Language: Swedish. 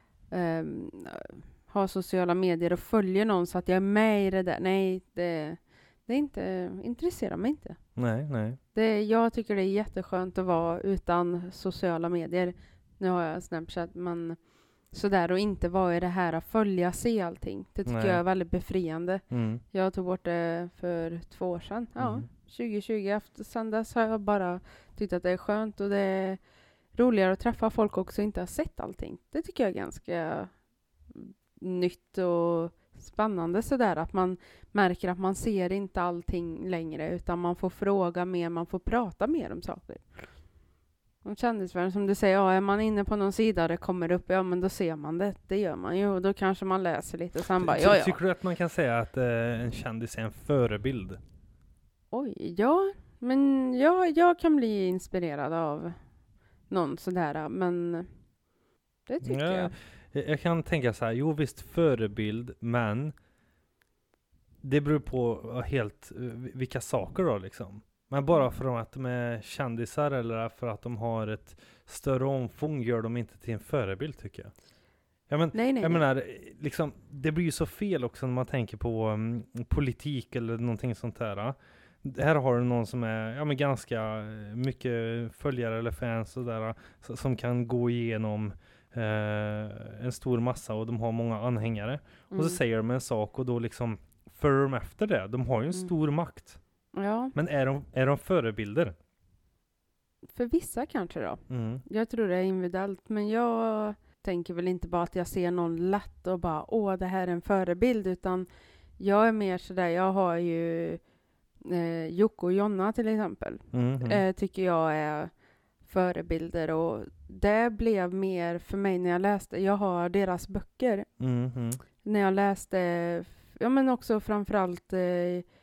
ehm, har sociala medier och följer någon så att jag är med i det där. Nej, det, det är inte, intresserar mig inte. Nej, nej. Det, jag tycker det är jätteskönt att vara utan sociala medier. Nu har jag Snapchat, men sådär och inte vara i det här att följa, se allting. Det tycker Nej. jag är väldigt befriande. Mm. Jag tog bort det för två år sedan. Ja, Mm. 2020. Efter, sen dess har jag bara tyckt att det är skönt och det är roligare att träffa folk också och inte ha sett allting. Det tycker jag är ganska nytt och spännande sådär att man märker att man ser inte allting längre utan man får fråga mer, man får prata mer om saker. Om kändisvärlden, som du säger, ja, är man inne på någon sida och det kommer upp, ja men då ser man det. Det gör man ju och då kanske man läser lite och sen bara, ja ja. Tycker du att man kan säga att eh, en kändis är en förebild? Oj, ja. Men jag, jag kan bli inspirerad av någon sådär, men det tycker Ja, jag. Jag jag kan tänka så här, jo visst förebild, men det beror på eh, helt eh, vilka saker då liksom. Men bara för att de är kändisar eller för att de har ett större omfång gör de inte till en förebild tycker jag. Ja, men, Nej, nej, jag nej. menar, liksom, det blir ju så fel också när man tänker på um, politik eller någonting sånt där. Här har du någon som är ja, men ganska eh, mycket följare eller fans och där, som kan gå igenom eh, en stor massa och de har många anhängare. Och Mm. så säger de en sak och då liksom följer de efter det. De har ju en Mm. stor makt. Ja, Men är de, är de förebilder? för vissa kanske då. Mm. Jag tror det är individuellt, men jag tänker väl inte bara att jag ser någon lätt och bara åh, det här är en förebild, utan jag är mer sådär, jag har ju eh, Jocke och Jonna till exempel, Mm. eh, tycker jag är förebilder och det blev mer för mig när jag läste, jag har deras böcker, Mm. Mm. när jag läste, ja men också framförallt eh,